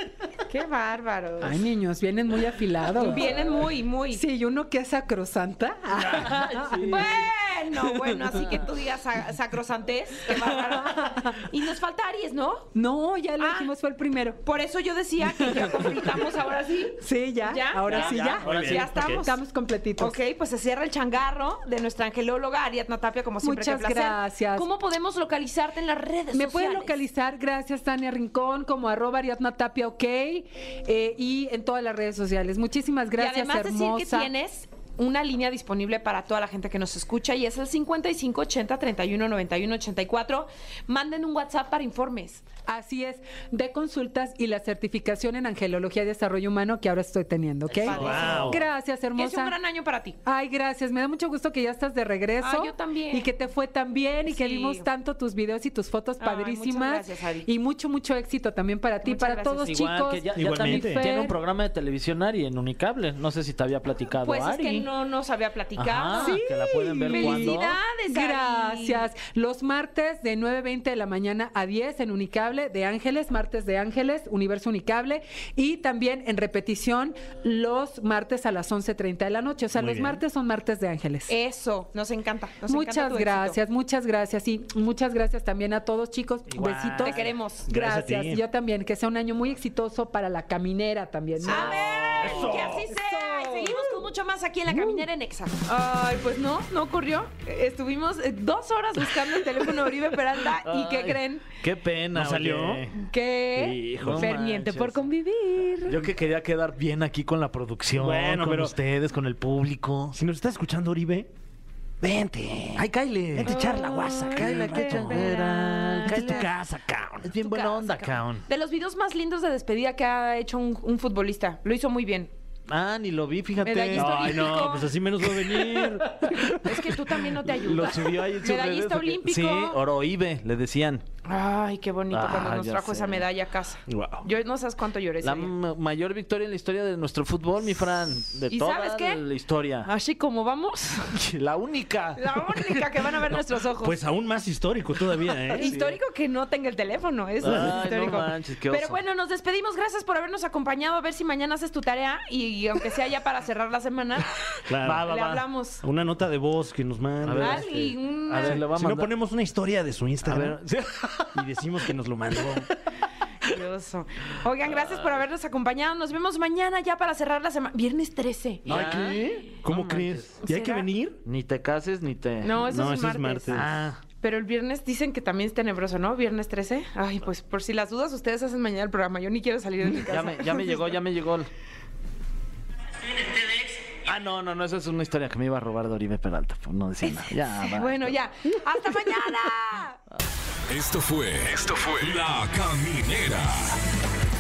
Qué bárbaros. Ay, niños, vienen muy afilados. Vienen muy, muy. Sí, y uno que es sacrosanta. Ah, Bueno, bueno, así que tú digas sa- sacrosantés. Qué bárbaro. Y nos falta Aries, ¿no? No, ya lo Ah. dijimos, fue el primero. Por eso yo decía que ya completamos ahora sí. Sí, ya. ¿Ya? Ahora Ya, sí, ya, ya. ahora sí. Ya estamos. Estamos completitos. Ok, pues se cierra el changarro de nuestra angelóloga Ariadna Tapia, como siempre. Muchas qué placer. gracias. ¿Cómo podemos localizarte en las redes Me sociales? pueden localizar, gracias Tania Rincón, como arroba Ariadna Tapia, ok, eh, y en todas las redes sociales. Muchísimas gracias, y además hermosa. decir que tienes una línea disponible para toda la gente que nos escucha y es el 5580 31 91 84. Manden un WhatsApp para informes. Así es, de consultas y la certificación en Angelología y Desarrollo Humano que ahora estoy teniendo, ¿ok? Padrísimo. Wow. Gracias, Que es un hermosa. gran año para ti. Ay, gracias. Me da mucho gusto que ya estás de regreso. Ay, Ah, yo también. Y que te fue tan bien y que Sí. vimos tanto tus videos y tus fotos Ay, padrísimas. muchas gracias, Ari. y mucho, mucho éxito también para ti, Muchas para gracias. todos, Igual chicos. que ya, ya también Igualmente. Mi Fer. tiene un programa de televisión Ari en Unicable. No sé si te había platicado Pues Ari. es que no nos había platicado. Ajá, que la pueden ver cuando. Felicidades, Ari. Gracias. Los martes de 9.20 de la mañana a 10 en Unicable de Ángeles, martes de Ángeles, Universo Unicable. Y también en repetición los martes a las 11.30 de la noche. O sea, Muy los bien. martes son martes de Ángeles. Eso, nos encanta. Eh, nos encanta muchas tu éxito. gracias, muchas gracias. Y muchas gracias también a todos, chicos. Besitos. Te queremos. Gracias a Gracias. ti. Y Yo también. Que sea un año muy exitoso para la caminera también. ¿no? Amén. Que así sea. Y seguimos con mucho más aquí en La Caminera en Exa. Uh. Ay, pues no, no ocurrió. Eh, Estuvimos eh, dos horas buscando el teléfono de Oribe Peralta y ¿qué Ay, creen? Qué pena. ¿No salió? oye. Que Hijo, no ferviente manches. por convivir. Yo que quería quedar bien aquí con la producción, Bueno, con pero- ustedes, con el público. Si nos está escuchando Oribe, vente. Ay, Kyle. Vente a echar la guasa. Kyle, qué chonguera. Esta es tu Kyle, casa, cabrón. Es bien buena onda, caón. De los videos más lindos de despedida que ha hecho un, un futbolista. Lo hizo muy bien. Ah, ni lo vi, fíjate. Medallista Ay, no, olímpico. pues así menos va a venir. Es que tú también no te Lo ayudas. subió ahí en sus Medallista redes, ¿o qué? olímpico. Sí, Oroibe, le decían. Ay, qué bonito cuando Ah, nos ya trajo sé. esa medalla a casa. Wow. Yo no sabes cuánto lloré. ese La día. ma- mayor victoria en la historia de nuestro fútbol, mi Fran. De ¿Y toda sabes qué? la historia. Así como vamos, La única. la única que van a ver nuestros ojos. Pues aún más histórico todavía, ¿eh? Histórico que no tenga el teléfono, eso Ay, no es histórico. manches, qué Pero oso. bueno, nos despedimos. Gracias por habernos acompañado. A ver si mañana haces tu tarea y, y aunque sea ya para cerrar la semana, Claro. Va, va, le va. hablamos. Una nota de voz que nos manda. A ver, Al y este, una- a ver, le voy a Si no mandar- ponemos una historia de su A Instagram ver, sí. y decimos que nos lo mandó. Qué oso. Oigan, gracias por habernos acompañado. Nos vemos mañana ya para cerrar la semana. Viernes 13. Ay, ¿qué? ¿Cómo No crees? manches. ¿Y hay que ¿Será? venir? Ni te cases ni te. No, eso No, es eso es martes. martes. Ah, Pero el viernes dicen que también es tenebroso, ¿no? Viernes 13. Ay, pues por si las dudas, ustedes hacen mañana el programa. Yo ni quiero salir de mi casa. ya me, ya me llegó, ya me llegó. el- Ah, no, no, no, esa es una historia que me iba a robar de Oribe Peralta, por no decir nada. Ya, va. Bueno, ya. ¡Hasta mañana! Esto fue. Esto fue. La Caminera.